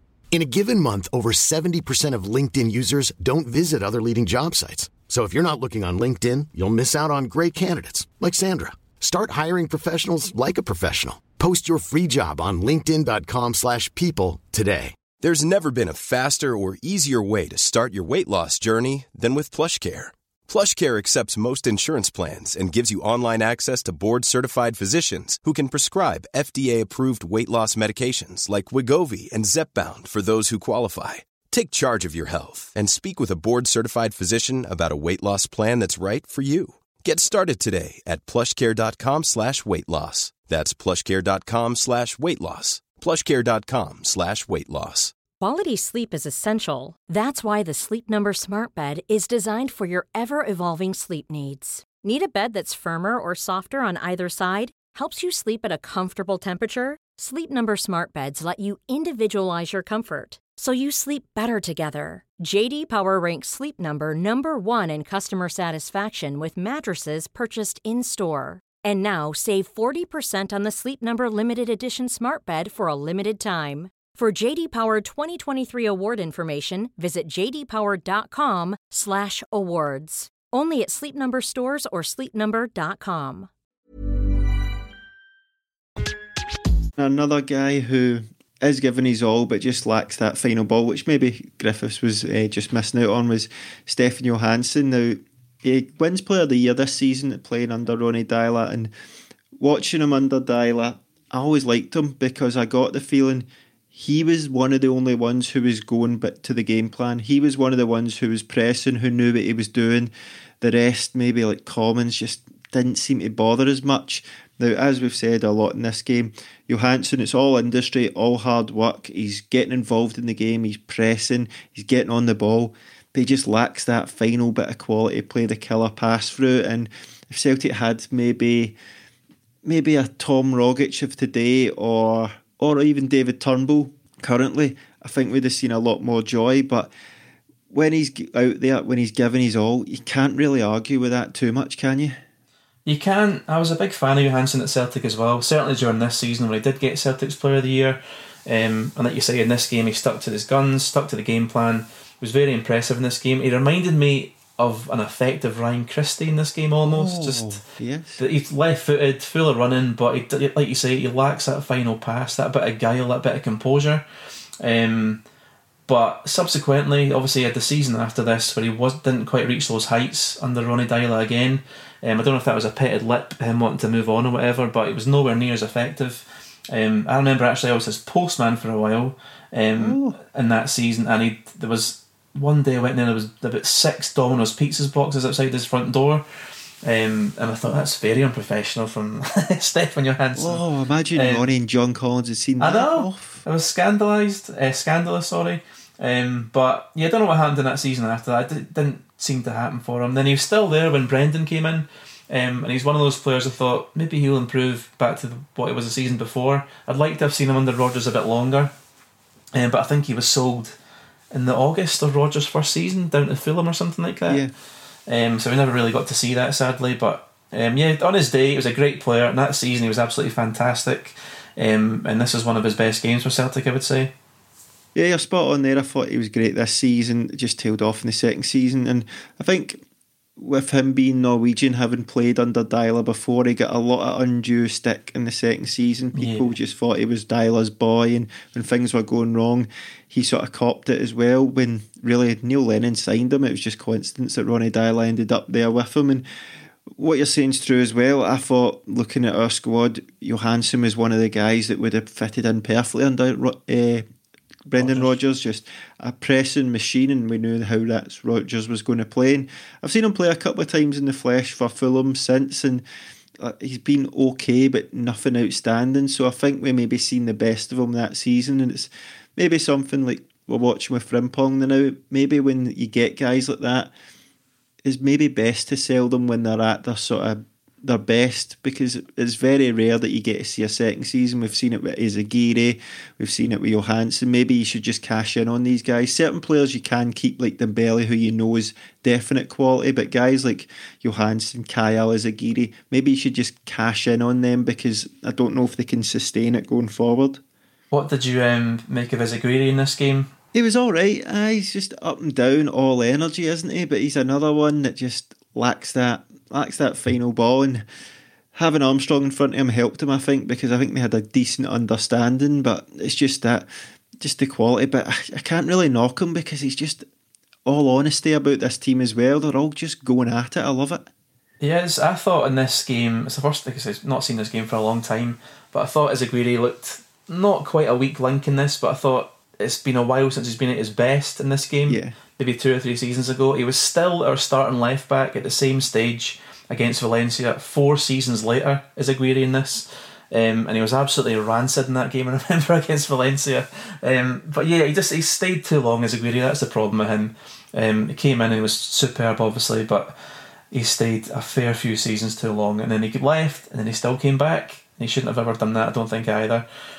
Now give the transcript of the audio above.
In a given month, over 70% of LinkedIn users don't visit other leading job sites. So if you're not looking on LinkedIn, you'll miss out on great candidates like Sandra. Start hiring professionals like a professional. Post your free job on linkedin.com/people today. There's never been a faster or easier way to start your weight loss journey than with PlushCare. PlushCare accepts most insurance plans and gives you online access to board-certified physicians who can prescribe FDA-approved weight loss medications like Wegovy and Zepbound for those who qualify. Take charge of your health and speak with a board-certified physician about a weight loss plan that's right for you. Get started today at plushcare.com slash weight loss. That's plushcare.com slash weight loss plushcare.com slash weight loss. Quality sleep is essential. That's why the Sleep Number smart bed is designed for your ever-evolving sleep needs. Need a bed that's firmer or softer on either side? Helps you sleep at a comfortable temperature? Sleep Number smart beds let you individualize your comfort so you sleep better together. JD Power ranks Sleep Number number 1 in customer satisfaction with mattresses purchased in-store. And now save 40% on the Sleep Number limited edition smart bed for a limited time. For JD Power 2023 award information, visit jdpower.com/awards. Only at Sleep Number stores or sleepnumber.com. Another guy who is giving his all but just lacks that final ball, which maybe Griffiths was uh, just missing out on, was Stefan Johansen. Now he wins Player of the Year this season playing under Ronnie Deila, and watching him under Deila, I always liked him because I got the feeling he was one of the only ones who was going bit to the game plan. He was one of the ones who was pressing, who knew what he was doing. The rest, maybe like Commons, just didn't seem to bother as much. Now, as we've said a lot in this game, Johansen, it's all industry, all hard work. He's getting involved in the game, he's pressing, he's getting on the ball, he just lacks that final bit of quality, play the killer pass through. And if Celtic had maybe maybe a Tom Rogic of today or or even David Turnbull currently, I think we'd have seen a lot more joy. But when he's out there, when he's giving his all, you can't really argue with that too much, can you? You can. I was a big fan of Johansen at Celtic as well. Certainly during this season when he did get Celtic's Player of the Year. Um, and like you say, in this game he stuck to his guns, stuck to the game plan. Was very impressive in this game. He reminded me of an effective Ryan Christie in this game almost. Oh, Just yes. he's left footed, full of running, but he, like you say, he lacks that final pass, that bit of guile, that bit of composure. Um, but subsequently, obviously, he had the season after this where he was didn't quite reach those heights under Ronnie Deila again. Um, I don't know if that was a petted lip, him wanting to move on or whatever, but it was nowhere near as effective. Um, I remember actually I was his postman for a while um, in that season, and he there was one day I went in and there was about six Domino's pizzas boxes outside his front door. Um, and I thought that's very unprofessional from Stefan Johansen. Oh, imagine Um, Ronnie and John Collins had seen that. I know. off. I was scandalised, uh, scandalous, sorry. Um, but yeah, I don't know what happened in that season after that. It didn't seem to happen for him. Then he was still there when Brendan came in, um, and he's one of those players I thought maybe he'll improve back to the, what it was the season before. I'd like to have seen him under Rodgers a bit longer, um, but I think he was sold in the August of Rodgers' first season down to Fulham or something like that. Yeah. Um, so we never really got to see that, sadly. But um, yeah, on his day, he was a great player, and that season he was absolutely fantastic. Um, and this is one of his best games for Celtic, I would say. Yeah, you're spot on there. I thought he was great this season. Just tailed off in the second season, and I think with him being Norwegian, having played under Deila before, he got a lot of undue stick in the second season. People Yeah. just thought he was Deila's boy, and when things were going wrong, he sort of copped it as well. When really Neil Lennon signed him, it was just coincidence that Ronnie Deila ended up there with him, and what you're saying is true as well. I thought looking at our squad, Johansen was one of the guys that would have fitted in perfectly under uh, Brendan Rodgers. Just a pressing machine, and we knew how that Rodgers was going to play. And I've seen him play a couple of times in the flesh for Fulham since, and uh, he's been okay, but nothing outstanding. So I think we maybe seen the best of him that season, and it's maybe something like we're watching with Frimpong now. Maybe when you get guys like that it's maybe best to sell them when they're at their sort of their best because it's very rare that you get to see a second season. We've seen it with Izaguirre, we've seen it with Johansen. Maybe you should just cash in on these guys. Certain players you can keep like Dembele, who you know is definite quality, but guys like Johansen, Kyle, Izaguirre, maybe you should just cash in on them because I don't know if they can sustain it going forward. What did you um, make of Izaguirre in this game? He was all right. Uh, he's just up and down, all energy, isn't he? But he's another one that just lacks that lacks that final ball. And having Armstrong in front of him helped him, I think, because I think they had a decent understanding. But it's just that, just the quality. But I, I can't really knock him because he's just all honesty about this team as well. They're all just going at it. I love it. Yes, I thought in this game, it's the first thing I've not seen this game for a long time, but I thought Izaguirre looked not quite a weak link in this, but I thought it's been a while since he's been at his best in this game. Yeah. Maybe two or three seasons ago. He was still our starting left back at the same stage against Valencia four seasons later Izaguirre in this. Um, and he was absolutely rancid in that game, I remember, against Valencia. Um, but yeah, he just he stayed too long Izaguirre. That's the problem with him. Um, he came in and he was superb, obviously, but he stayed a fair few seasons too long, and then he left, and then he still came back. He shouldn't have ever done that. I don't think either.